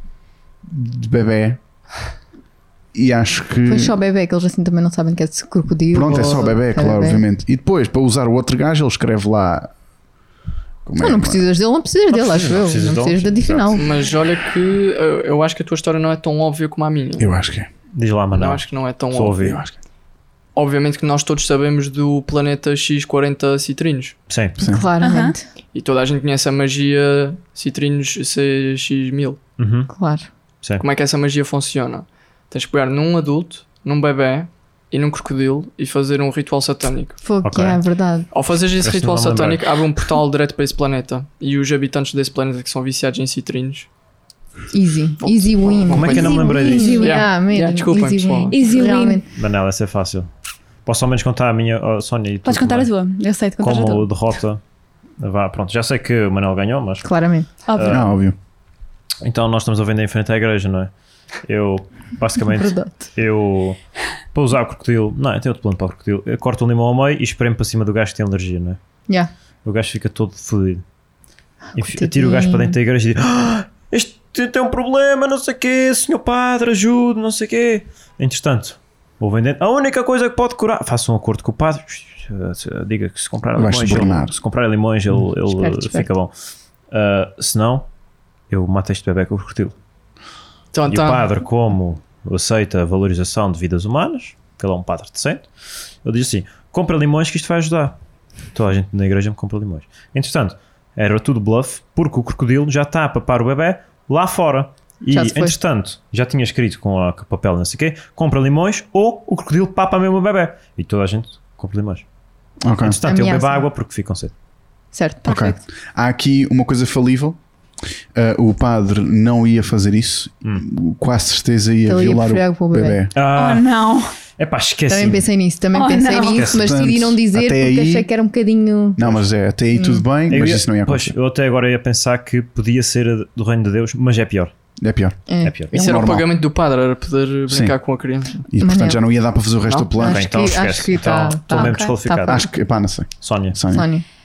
de bebê. E acho que. Foi só bebê, que eles assim também não sabem que é de crocodilo. Pronto, é ou- só bebê, claro, bebé. obviamente. E depois, para usar o outro gajo, ele escreve lá. Como é Não, não precisas dele, não precisas dele, acho precisas, não eu. precisas Não dele, precisas da exato. difinal. Mas olha que eu, eu acho que a tua história não é tão óbvia como a minha. Eu acho que é. diz lá, Eu mano. acho que não é tão Só óbvia. ouvi. Eu acho que é. Obviamente que nós todos sabemos do planeta X40 Citrinos. Sim. Sim. Claramente, E toda a gente conhece a magia Citrinos CX1000. Uhum. claro. Como é que essa magia funciona? Tens de pegar num adulto, num bebê e num crocodilo e fazer um ritual satânico. Fogo, Ok. que é a verdade. Ao fazeres esse Parece ritual que não me lembrei. satânico, abre um portal direto para esse planeta. E os habitantes desse planeta que são viciados em citrinos. Easy. Easy win. Como é que eu não me lembrei Easy disso? win. Yeah. Ah, mesmo. Yeah, desculpem, Easy pessoal. win. Easy win. Realmente. Manel, essa é fácil. Posso ao menos contar a minha, oh, Sónia? e tu Podes contar a também. tua. Eu sei de contar a Como tua. derrota. Vá, pronto, já sei que o Manel ganhou, mas Claramente. Óbvio. Ah, óbvio. Então nós estamos a vender em frente à igreja, não é? Eu, basicamente, Verdade. eu. Para usar o crocodilo. Não, eu tenho outro plano para o crocodilo. Eu corto um limão ao meio e espremo para cima do gajo que tem alergia, não é? Yeah. O gajo fica todo fodido. Enfi- Atiro o gajo para dentro da igreja e digo: "Ah, Este tem um problema, não sei o quê, senhor padre, ajude, não sei o quê. Entretanto, vou vendendo. A única coisa que pode curar. Faça um acordo com o padre. Eh, Diga que se comprar Vai-se limões, bornar. ele, se comprar limões, ele, ele Esperto, fica esperto. bom. Ah, se não, eu mato este bebê com o crocodilo. Então, E o tá. padre, como aceita a valorização de vidas humanas, que ele é um padre decente, ele diz assim: compra limões que isto vai ajudar. Toda a gente na igreja me compra limões. Entretanto, era tudo bluff, porque o crocodilo já está a papar o bebê lá fora. E, Já se foi. entretanto, já tinha escrito com a com papel, não sei o quê, compra limões ou o crocodilo papa mesmo o bebê. E toda a gente compra limões. Ok. Entretanto, ele bebe Ameaça. água porque fica com sede. Certo. Ok. Há aqui uma coisa falível. Ah, o padre não ia fazer isso. Hum. Quase certeza ia Ele ia violar preferir o algo para o bebê. bebê. Ah, Oh, não. é pá, esquece. Também pensei nisso, também Oh, pensei não. nisso, mas Portanto, decidi não dizer até porque aí- achei que era um bocadinho. Não, mas é até aí tudo bem, Eu mas ia- isso não ia pois, acontecer. eu até agora ia pensar que podia ser a do reino de Deus, mas é pior. É pior. É. É pior. Isso É era um o normal. pagamento do padre, era poder brincar com a criança. E Mas portanto não. já não ia dar para fazer o resto Não. do plano. Acho então que- esquece. acho que então, tá- estou tá mesmo ok. desqualificado. Tá Acho que, pá, não sei. Sónia. Sónia. Sónia.